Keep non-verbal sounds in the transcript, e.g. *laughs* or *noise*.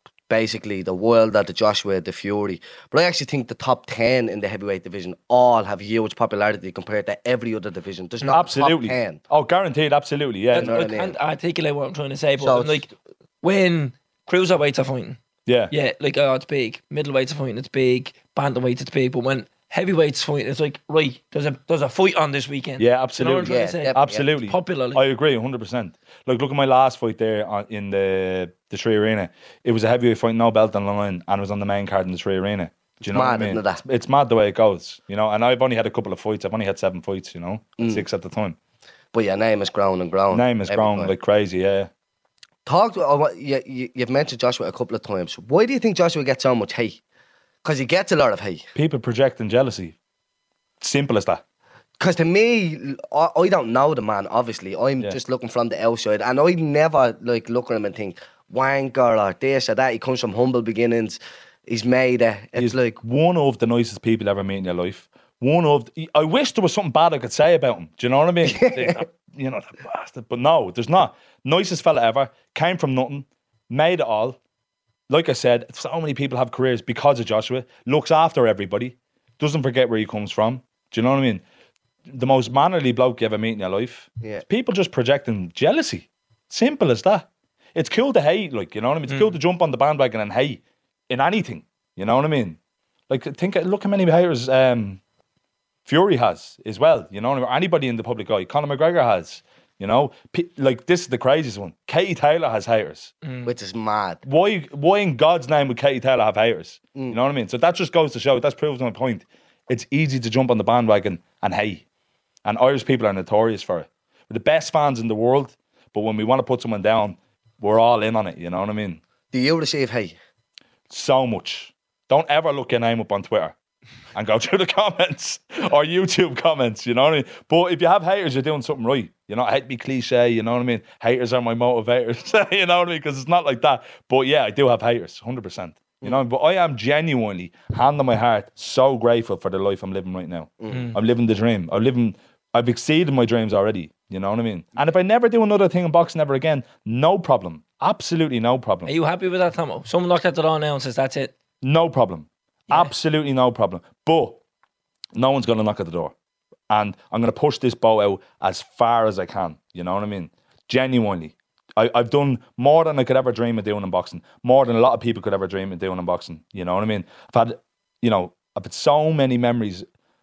basically the Wilder, the Joshua, the Fury. But I actually think the top ten in the heavyweight division all have huge popularity compared to every other division. There's not absolutely. top ten. Oh, guaranteed. Absolutely. Yeah. And know what I I mean? can't articulate what I'm trying to say, but So like when cruiserweights are fighting, yeah. yeah, like oh, it's big. Middleweights are fighting, it's big. Bantamweights, it's big. But when heavyweights fighting, it's like right, there's a there's a fight on this weekend. Yeah, You know what I'm absolutely. Yeah, to say? Absolutely. It's popular. Like, I agree, hundred percent. Like, look at my last fight there on, in the the 3Arena. It was a heavyweight fight, no belt on the line, and it was on the main card in the 3Arena. Do you know mad, what I mean? that? It's, it's mad the way it goes, you know. And I've only had a couple of fights. I've only had seven fights, you know, Mm. six at the time. But your name is grown and grown. Name has every grown time. like crazy. Yeah, Talk to oh, you, you, you've mentioned Joshua a couple of times. Why do you think Joshua gets so much hate? Because he gets a lot of hate. people projecting jealousy. Simple as that. Because to me, I, I don't know the man. Obviously, I'm Yeah. just looking from the outside, and I never like look at him and think wanker or this or that. He comes from humble beginnings. He's made it. It's He's like one of the nicest people you ever meet in your life. One of the, I wish there was something bad I could say about him. Do you know what I mean? *laughs* That- you know that bastard. But no, there's not. Nicest fella ever. Came from nothing. made it all. Like I said, so many people have careers because of Joshua. Looks after everybody, doesn't forget where he comes from. Do you know what I mean? The most mannerly bloke you ever meet in your life. Yeah. People just projecting jealousy. Simple as that. It's cool to hate, like, you know what I mean? It's cool to jump on the bandwagon and hate in anything. You know what I mean? Like, think, look how many haters um, Fury has as well. You know, what I mean? anybody in the public eye. Conor McGregor has. You know, P- like this is the craziest one. Katie Taylor has haters. Mm. which is mad. Why? Why in God's name would Katie Taylor have haters? Mm. You know what I mean? So that just goes to show. That's proves my point. It's easy to jump on the bandwagon and hate, and Irish people are notorious for it. We're the best fans in the world, but when we want to put someone down, we're all in on it. You know what I mean? Do you receive hate? so much. Don't ever look your name up on Twitter and go *laughs* through the comments or YouTube comments, you know what I mean? But if you have haters, you're doing something right. You know, I hate to be cliche, you know what I mean? Haters are my motivators, *laughs* you know what I mean? Because it's not like that. But yeah, I do have haters, 100%. You know, but I am genuinely, hand on my heart, so grateful for the life I'm living right now. Mm. I'm living the dream. I'm living, I've exceeded my dreams already. You know what I mean? And if I never do another thing in boxing ever again, no problem. Absolutely no problem. Are you happy with that, Tomo? Someone looked at the door now and says that's it. No problem. Absolutely no problem. But no one's going to knock at the door. And I'm going to push this boat out as far as I can. You know what I mean? Genuinely. I, I've done more than I could ever dream of doing in boxing. More than a lot of people could ever dream of doing in boxing. You know what I mean? I've had, you know, I've had so many memories,